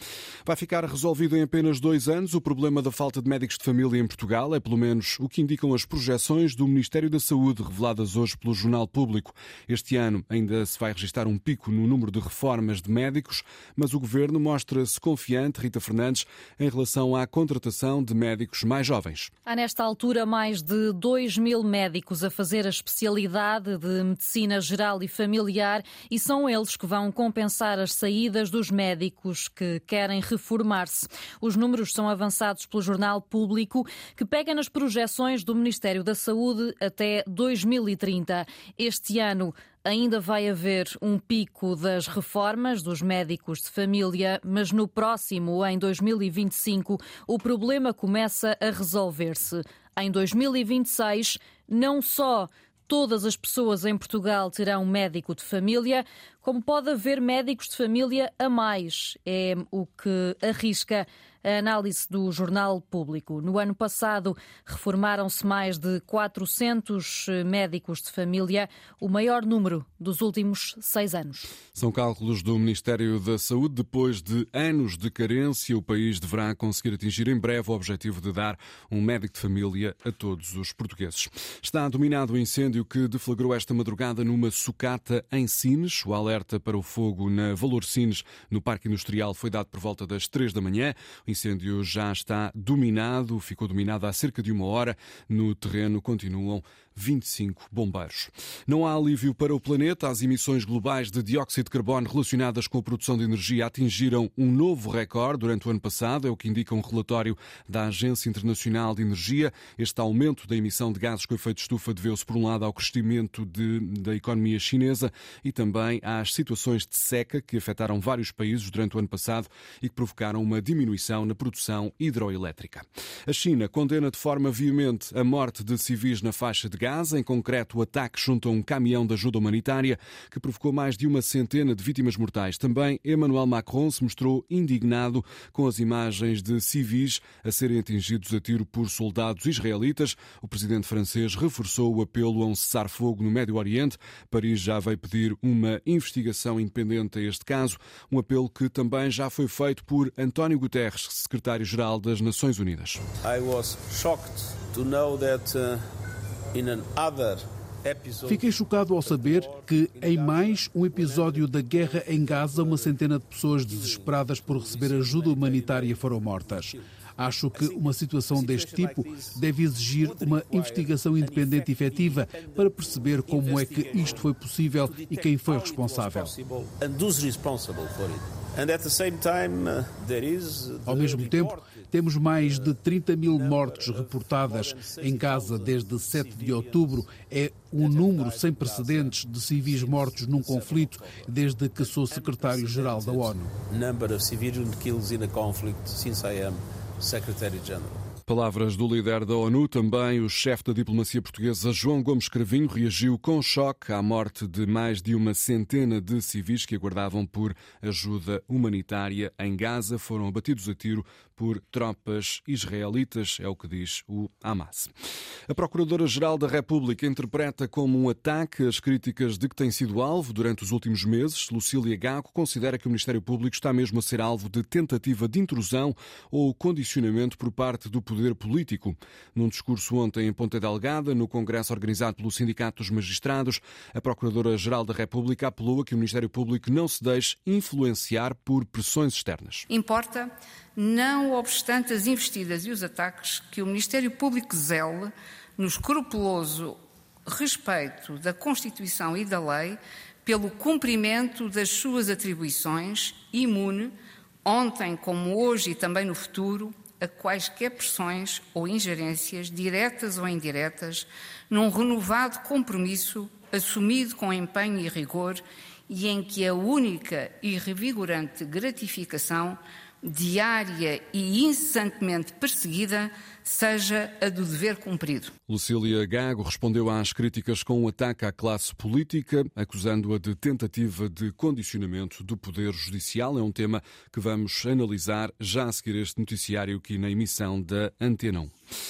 Vai ficar resolvido em apenas dois anos o problema da falta de médicos de família em Portugal, é pelo menos o que indicam as projeções do Ministério da Saúde reveladas hoje pelo Jornal Público. Este ano ainda se vai registrar um pico no número de reformas de médicos, mas o governo mostra-se confiante, Rita Fernandes, em relação à contratação de médicos mais jovens. Há nesta altura mais de 2 mil médicos a fazer a especialidade Unidade de Medicina Geral e Familiar e são eles que vão compensar as saídas dos médicos que querem reformar-se. Os números são avançados pelo Jornal Público, que pega nas projeções do Ministério da Saúde até 2030. Este ano, ainda vai haver um pico das reformas dos médicos de família, mas no próximo, em 2025, o problema começa a resolver-se. Em 2026, não só todas as pessoas em Portugal terão médico de família, como pode haver médicos de família a mais. É o que arrisca a análise do Jornal Público. No ano passado, reformaram-se mais de 400 médicos de família, o maior número dos últimos seis anos. São cálculos do Ministério da Saúde. Depois de anos de carência, o país deverá conseguir atingir em breve o objetivo de dar um médico de família a todos os portugueses. Está dominado o incêndio que deflagrou esta madrugada numa sucata em Sines. O alerta para o fogo na Valor Sines, no Parque Industrial, foi dado por volta das três da manhã. O incêndio já está dominado, ficou dominado há cerca de uma hora. No terreno continuam 25 bombeiros. Não há alívio para o planeta. As emissões globais de dióxido de carbono relacionadas com a produção de energia atingiram um novo recorde durante o ano passado, é o que indica um relatório da Agência Internacional de Energia. Este aumento da emissão de gases com efeito de estufa deveu-se, por um lado, ao crescimento de, da economia chinesa e também às situações de seca que afetaram vários países durante o ano passado e que provocaram uma diminuição na produção hidroelétrica. A China condena de forma veemente a morte de civis na faixa de Gaza, em concreto o ataque junto a um caminhão de ajuda humanitária que provocou mais de uma centena de vítimas mortais. Também Emmanuel Macron se mostrou indignado com as imagens de civis a serem atingidos a tiro por soldados israelitas. O presidente francês reforçou o apelo a um cessar-fogo no Médio Oriente. Paris já veio pedir uma investigação independente a este caso, um apelo que também já foi feito por António Guterres, secretário-geral das Nações Unidas. I was shocked to know that uh... Fiquei chocado ao saber que, em mais um episódio da guerra em Gaza, uma centena de pessoas desesperadas por receber ajuda humanitária foram mortas. Acho que uma situação deste tipo deve exigir uma investigação independente e efetiva para perceber como é que isto foi possível e quem foi responsável. Ao mesmo tempo, temos mais de 30 mil mortes reportadas em Gaza desde 7 de outubro. É um número sem precedentes de civis mortos num conflito desde que sou secretário-geral da ONU. Palavras do líder da ONU, também o chefe da diplomacia portuguesa João Gomes Cravinho reagiu com choque à morte de mais de uma centena de civis que aguardavam por ajuda humanitária em Gaza. Foram abatidos a tiro por tropas israelitas, é o que diz o Hamas. A Procuradora-Geral da República interpreta como um ataque as críticas de que tem sido alvo durante os últimos meses. Lucília Gago considera que o Ministério Público está mesmo a ser alvo de tentativa de intrusão ou condicionamento por parte do poder político. Num discurso ontem em Ponta Delgada, no congresso organizado pelo Sindicato dos Magistrados, a Procuradora-Geral da República apelou a que o Ministério Público não se deixe influenciar por pressões externas. Importa não obstante as investidas e os ataques, que o Ministério Público zele no escrupuloso respeito da Constituição e da lei pelo cumprimento das suas atribuições, imune, ontem como hoje e também no futuro, a quaisquer pressões ou ingerências, diretas ou indiretas, num renovado compromisso assumido com empenho e rigor e em que a única e revigorante gratificação diária e incessantemente perseguida seja a do dever cumprido. Lucília Gago respondeu às críticas com um ataque à classe política, acusando-a de tentativa de condicionamento do Poder Judicial. É um tema que vamos analisar já a seguir este noticiário aqui na emissão da Antena 1.